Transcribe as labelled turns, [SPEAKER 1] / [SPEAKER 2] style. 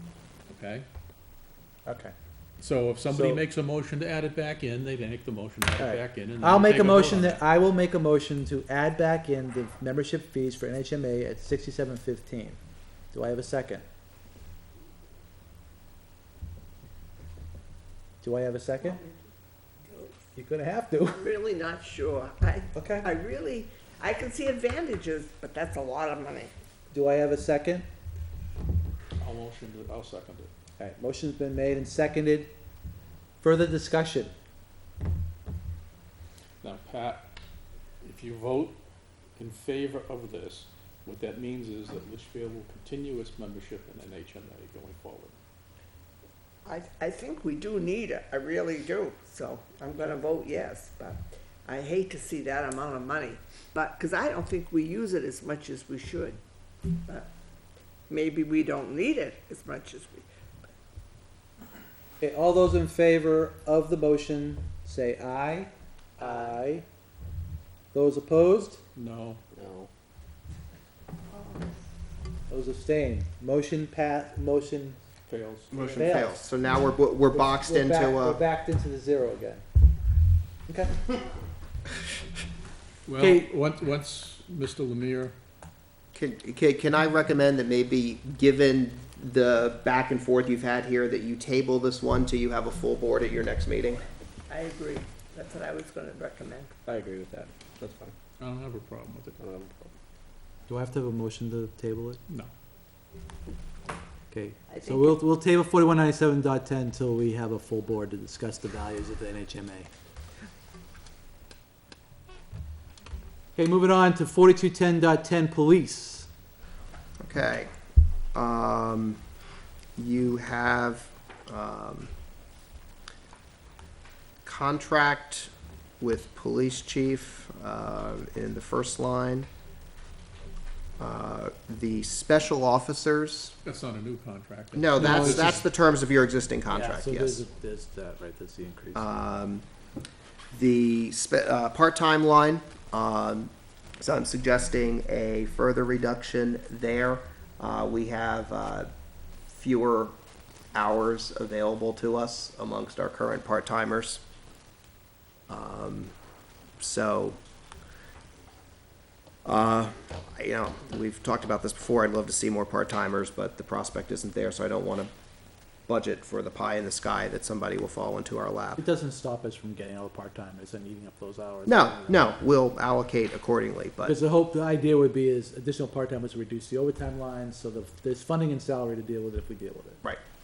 [SPEAKER 1] okay?
[SPEAKER 2] Okay.
[SPEAKER 1] Mm-hmm. So if somebody
[SPEAKER 2] So-
[SPEAKER 1] makes a motion to add it back in, they make the motion to add it
[SPEAKER 2] Alright.
[SPEAKER 1] back in. and then
[SPEAKER 2] I'll
[SPEAKER 1] we
[SPEAKER 2] make
[SPEAKER 1] take
[SPEAKER 2] a
[SPEAKER 1] vote
[SPEAKER 2] motion
[SPEAKER 1] on it.
[SPEAKER 2] that, I will make a motion to add back in the membership fees for NHMA at sixty-seven fifteen. Do I have a second? Do I have a second? You're gonna have to.
[SPEAKER 3] I'm really not sure. I,
[SPEAKER 2] Okay.
[SPEAKER 3] I really, I can see advantages, but that's a lot of money.
[SPEAKER 2] Do I have a second?
[SPEAKER 1] I'll motion it, I'll second it.
[SPEAKER 2] Alright, motion's been made and seconded. Further discussion?
[SPEAKER 1] Now, Pat, if you vote in favor of this, what that means is that Litchfield will continue its membership in NHMA going forward.
[SPEAKER 3] I, I think we do need it, I really do. So I'm gonna vote yes, but I hate to see that amount of money. But, because I don't think we use it as much as we should. But Maybe we don't need it as much as we,
[SPEAKER 2] Okay, all those in favor of the motion, say aye. Aye. Those opposed?
[SPEAKER 1] No,
[SPEAKER 4] No.
[SPEAKER 2] Those abstained. Motion pass, motion
[SPEAKER 1] fails.
[SPEAKER 4] Motion
[SPEAKER 2] Fails.
[SPEAKER 4] fails. So now we're, bo- we're boxed
[SPEAKER 2] We're
[SPEAKER 4] into
[SPEAKER 2] back- We're
[SPEAKER 4] a.
[SPEAKER 2] backed into the zero again. Okay,
[SPEAKER 1] Well,
[SPEAKER 2] Okay.
[SPEAKER 1] once, once Mr. Lemire,
[SPEAKER 4] Can, can, can I recommend that maybe, given the back and forth you've had here, that you table this one till you have a full board at your next meeting?
[SPEAKER 3] I agree. That's what I was gonna recommend.
[SPEAKER 5] I agree with that. That's fine.
[SPEAKER 1] I don't have a problem with it,
[SPEAKER 5] I don't have
[SPEAKER 2] Um,
[SPEAKER 5] a
[SPEAKER 2] do I have to have a motion to table it?
[SPEAKER 1] no.
[SPEAKER 2] Okay, so
[SPEAKER 3] I think
[SPEAKER 2] we'll, we'll table forty-one ninety-seven dot ten till we have a full board to discuss the values of the NHMA. Okay, moving on to forty-two ten dot ten, police.
[SPEAKER 4] Okay. Um, you have, um, contract with police chief, uh, in the first line. Uh, the special officers,
[SPEAKER 1] That's not a new contract.
[SPEAKER 4] no, that's,
[SPEAKER 2] it's
[SPEAKER 4] that's
[SPEAKER 2] just-
[SPEAKER 4] the terms of your existing
[SPEAKER 2] Yeah,
[SPEAKER 4] contract,
[SPEAKER 2] so
[SPEAKER 4] yes.
[SPEAKER 2] there's a- There's that, right, that's the increase.
[SPEAKER 4] Um, the spe- uh, part-time line, um, so I'm suggesting a further reduction there. Uh, we have uh, fewer hours available to us amongst our current part-timers. Um, so, uh, you know, we've talked about this before. I'd love to see more part-timers, but the prospect isn't there, so I don't want to budget for the pie in the sky that somebody will fall into our lap.
[SPEAKER 2] It doesn't stop us from getting all the part-timers and eating up those hours.
[SPEAKER 4] No, no, we'll allocate accordingly,
[SPEAKER 2] Because
[SPEAKER 4] but,
[SPEAKER 2] the hope, the idea would be is additional part-timers reduce the overtime line, so the, there's funding and salary to deal with it if we deal with it.
[SPEAKER 4] right.